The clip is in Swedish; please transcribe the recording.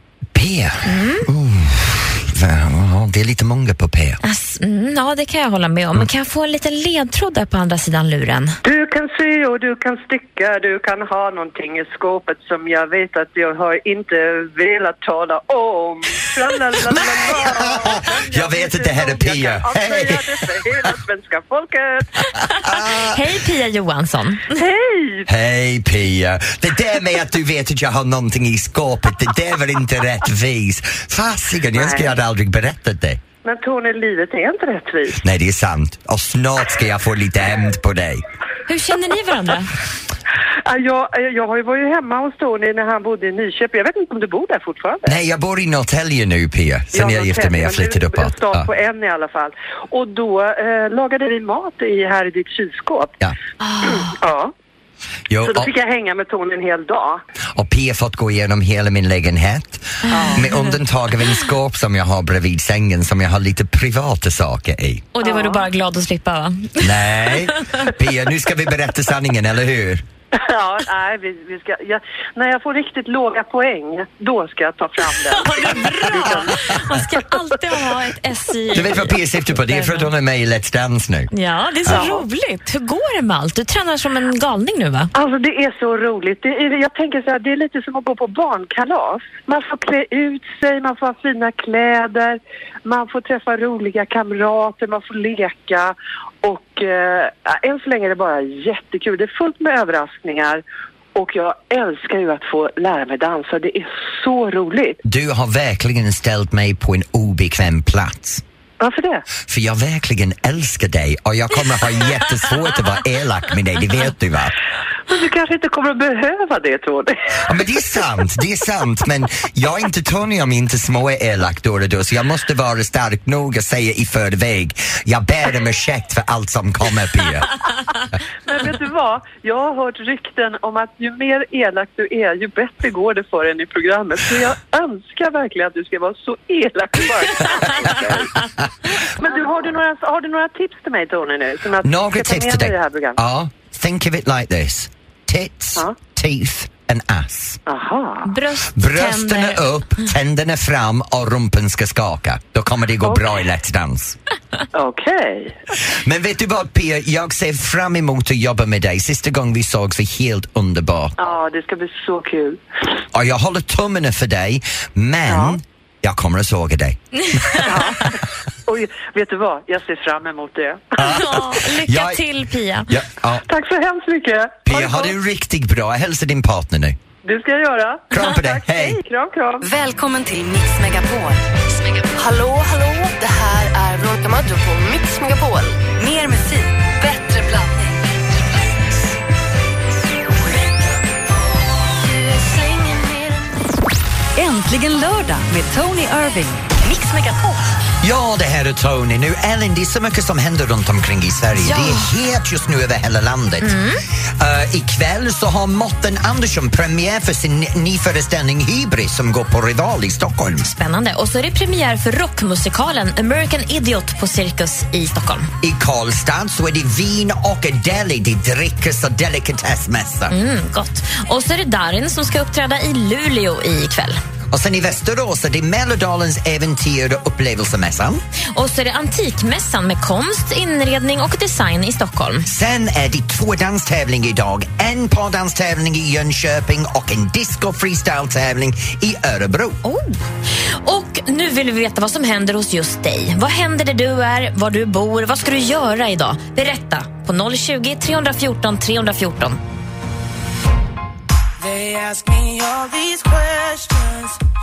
P. Oh, Mm. det är lite många på P. Ass, mm, ja, det kan jag hålla med om. Men kan jag få en liten ledtråd där på andra sidan luren? Du kan sy och du kan sticka, du kan ha någonting i skåpet som jag vet att jag har inte velat tala om. Tra, la, la, la, la. Jag vet att det här är Jag Pia. kan avslöja Hej! det för hela svenska folket. Ah. Hej Pia Johansson. Hej! Hej Pia! Det där med att du vet att jag har någonting i skåpet, det där var inte rättvis. Fasiken, jag önskar jag hade aldrig berättat det. Men Tony, livet är inte rättvist. Nej, det är sant. Och snart ska jag få lite hämnd på dig. Hur känner ni varandra? Ah, Jag, jag har ju varit hemma hos Tony när han bodde i Nyköping. Jag vet inte om du bor där fortfarande? Nej, jag bor i Norrtälje nu Pia, sen jag gifte mig. Jag flyttade uppåt. Ja. Ja. på en i alla fall. Och då eh, lagade vi mat i, här i ditt kylskåp. Ja. Ja. Jo, Så då och- fick jag hänga med Tony en hel dag. och Pia fått gå igenom hela min lägenhet Ah. med undantag av en skåp som jag har bredvid sängen som jag har lite privata saker i. Och det var du bara glad att slippa va? Nej, Pia, nu ska vi berätta sanningen, eller hur? Ja, nej, vi, vi ska, jag, när jag får riktigt låga poäng, då ska jag ta fram den. Man ska alltid ha ett S i... Du vet vad Pia syftar på? Det är för att hon är med i Let's Dance nu. Ja, det är så roligt. Hur går det med allt? Du tränar som en galning nu va? Alltså det är så roligt. Det är, jag tänker så här, det är lite som att gå på barnkalas. Man får klä ut sig, man får ha fina kläder, man får träffa roliga kamrater, man får leka. Och eh, än så länge är det bara jättekul. Det är fullt med överraskningar. Och jag älskar ju att få lära mig dansa. Det är så roligt. Du har verkligen ställt mig på en obekväm plats. Varför det? För jag verkligen älskar dig och jag kommer ha jättesvårt att vara elak med dig, det vet du va? Men du kanske inte kommer att behöva det Tony. Ja, men det är sant, det är sant. Men jag är inte Tony om inte små är elak då och då, så jag måste vara stark nog att säga i förväg. Jag ber om ursäkt för allt som kommer, Pia. Men vet du vad? Jag har hört rykten om att ju mer elak du är, ju bättre går det för en i programmet. Så jag önskar verkligen att du ska vara så elak du bara kan. Men du, har du, några, har du några tips till mig Tony nu? Som jag Några ska ta tips till med mig i dig. det här programmet? Ja, think of it like this. Tits, teeth and ass. Aha. Bröst, Brösten är upp, tänderna fram och rumpen ska skaka. Då kommer det gå bra i Let's Dance. Okej. Men vet du vad Pia, jag ser fram emot att jobba med dig. Sista gången vi sågs var helt underbart. Ja, det ska bli så kul. Och jag håller tummarna för dig, men jag kommer att såga dig. Och vet du vad? Jag ser fram emot det. lycka Jag- till Pia. Ja, ja. Tack så hemskt mycket. Pia, ha det riktigt bra. Hälsa din partner nu. Det ska jag göra. Kram på dig, hej! Kram, kram. Välkommen till Mix Megapol. Hallå, hallå, det här är Veronica Maggio på Mix Megapol. Mer musik, bättre blandning. Äntligen lördag med Tony Irving. Mix Megapol. Ja, det här är Tony. Nu, Ellen, det är så mycket som händer runt omkring i Sverige. Ja. Det är het just nu över hela landet. Eh, ikväll så har Mårten Andersson premiär för sin ny- ny föreställning Hybris som går på Rival i Stockholm. Spännande. Och så är det premiär för rockmusikalen American Idiot på Cirkus i Stockholm. I Karlstad så är det vin och deli. Det dricks och delikatessmässa. Mm, gott. Och så är det Darin som ska uppträda i Luleå ikväll. Och sen i Västerås är det Mälardalens äventyr och upplevelsemässan. Och så är det Antikmässan med konst, inredning och design i Stockholm. Sen är det två danstävlingar idag. En pardanstävling i Jönköping och en disco freestyle-tävling i Örebro. Och nu vill vi veta vad som händer hos just dig. Vad händer där du är, var du bor, vad ska du göra idag? Berätta på 020 314 314. They ask me all these questions.